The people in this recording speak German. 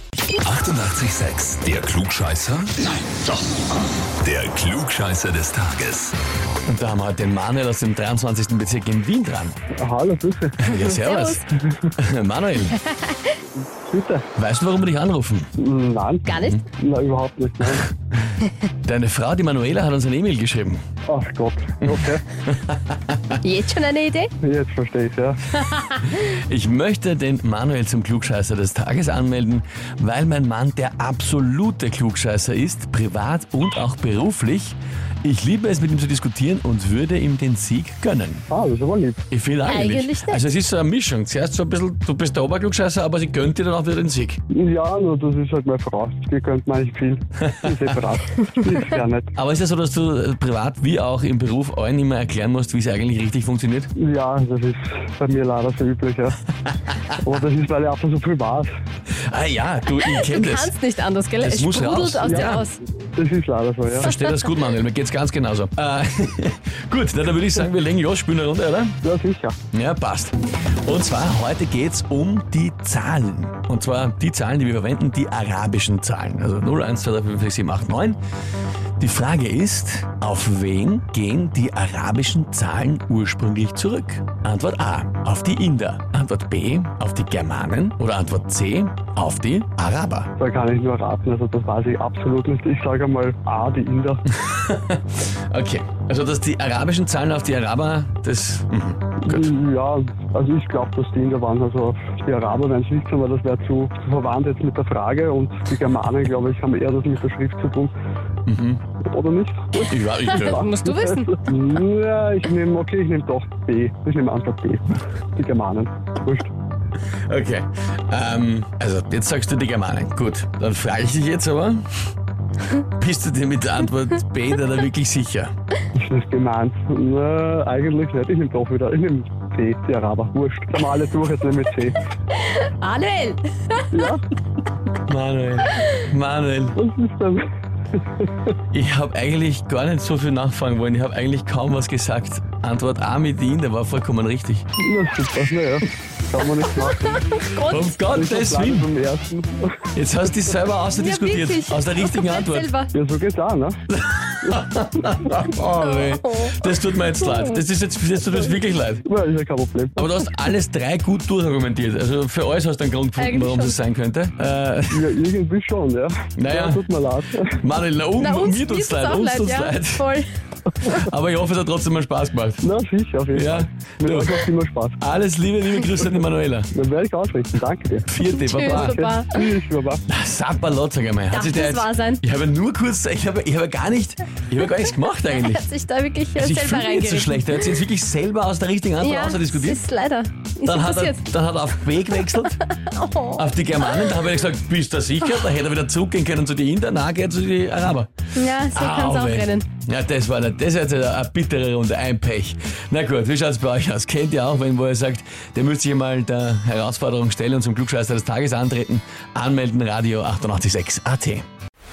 88,6. Der Klugscheißer? Nein, doch. Der Klugscheißer des Tages. Und da haben wir heute den Manuel aus dem 23. Bezirk in Wien dran. Hallo, Grüße. Ja, servus. Manuel, Bitte. weißt du, warum wir dich anrufen? Nein. Gar nicht? Mhm. Nein, überhaupt nicht. Nein. Deine Frau, die Manuela, hat uns eine E-Mail geschrieben. Ach Gott. Okay, Jetzt schon eine Idee? jetzt verstehe ich ja. Ich möchte den Manuel zum Klugscheißer des Tages anmelden, weil mein Mann der absolute Klugscheißer ist, privat und auch beruflich. Ich liebe es, mit ihm zu diskutieren und würde ihm den Sieg gönnen. Ah, das ist aber lieb. Ich finde eigentlich. Eigentlich nicht. Also es ist so eine Mischung. Zuerst so ein bisschen, du bist der Oberklugscheißer, aber sie gönnt dir dann auch wieder den Sieg. Ja, nur das ist halt meine Frau. Die könnte man nicht viel. Die ist separat. Die ist ja nicht. Aber ist ja so, dass du äh, privat wie auch im Beruf allen immer erklären musst, wie es eigentlich richtig funktioniert? Ja, das ist bei mir leider so üblich, ja. Aber das ist, weil ich einfach so viel weiß. Ah ja, du, ich Du kenne das. kannst nicht anders, gell? Das es muss sprudelt raus. aus dir Ja. raus. Das ist leider so, ja. Verstehe das gut, Manuel. Mir geht's ganz genauso. Äh, gut, na, dann würde ich sagen, wir legen los, spielen eine Runde, oder? Ja, sicher. Ja, passt. Und zwar heute geht's um die Zahlen. Und zwar die Zahlen, die wir verwenden, die arabischen Zahlen. Also 0, 1, 2, 3, 4, 5, 6, 7, 8, 9. Die Frage ist, auf wen gehen die arabischen Zahlen ursprünglich zurück? Antwort A, auf die Inder. Antwort B, auf die Germanen. Oder Antwort C, auf die Araber. Da kann ich nur raten. Also das weiß ich absolut nicht. Ich sage mal A, die Inder. Okay, also dass die arabischen Zahlen auf die Araber, das... Mhm. Gut. Ja, also ich glaube, dass die Inder waren, also die Araber wären es nicht, aber das wäre zu, zu verwandt jetzt mit der Frage und die Germanen, glaube ich, haben eher das mit der Schrift zu tun. Oder nicht? Ja, Mhm, ich, Das musst du wissen. Ja, ich nehme, okay, ich nehme doch B. Ich nehme Antwort B. Die Germanen. Wurscht. Okay. Ähm, also, jetzt sagst du die Germanen. Gut, dann frage ich dich jetzt aber, bist du dir mit der Antwort B da da wirklich sicher? Ist das gemeint? Na, eigentlich nicht. Ich nehme doch wieder. Ich nehme C, die Araber. Wurscht. Haben wir alle durch, jetzt nehme ich C. Manuel! Ja, Manuel, Manuel, das ist dann. ich habe eigentlich gar nicht so viel nachfragen wollen. Ich habe eigentlich kaum was gesagt. Antwort A mit Ihnen, der war vollkommen richtig. Na super, naja. Kann man nicht machen. Grund, Um Ich Gottes verplane Willen. vom ersten. Jetzt hast du dich selber ausdiskutiert. wirklich. aus der richtigen komplett Antwort. Selber. Ja, so geht's auch, ne? Oh, weh. das tut mir jetzt leid. Das ist jetzt, das tut mir jetzt wirklich leid. Ja, ist ja kein Problem. Aber du hast alles drei gut durchargumentiert. Also für alles hast du einen Grund gefunden, Eigentlich warum schon. das sein könnte. Äh, Ja, irgendwie schon, ja. Naja. Ja, tut mir leid. Manuel, na, um, Na, uns, mir tut's mir leid, auch uns tut's ja. leid. Voll. Aber ich hoffe, es hat trotzdem mal Spaß gemacht. Na, sicher, auf jeden Ja, Fall. Mir du. macht immer Spaß. Alles Liebe, liebe Grüße an die Manuela. Dann werde ich ausrichten. Danke dir. Vierte, Tschüss, Baba. Baba. Tschüss, Baba. Sapperlot, sag einmal. Hat Darf sich der das jetzt- wahr sein? Ich habe nur kurz, ich habe, ich habe gar nicht, ich habe gar nichts gemacht eigentlich. Er hat sich da wirklich äh, Also ich fühle mich jetzt selber so reingeritten. schlecht. Er hat sich jetzt wirklich selber aus der richtigen Antwort ja, ausdiskutiert. das ist leider. Ist Dann hat, er, passiert. dann hat er auf B gewechselt, Oh. auf die Germanen. Da habe ich gesagt, bist du sicher? Da hätte er wieder zurückgehen können zu den Indern, nachher geht er zu den Araber. Ja, so kann's auch Auweh. rennen. Ah, Ja, das war nicht, das ist jetzt eine bittere Runde, ein Pech. Na gut, wie schaut's bei euch aus? Kennt ihr auch, wenn wo ihr sagt, der müsst sich mal der Herausforderung stellen und zum Glücksscheißer des Tages antreten? Anmelden, Radio 886 AT.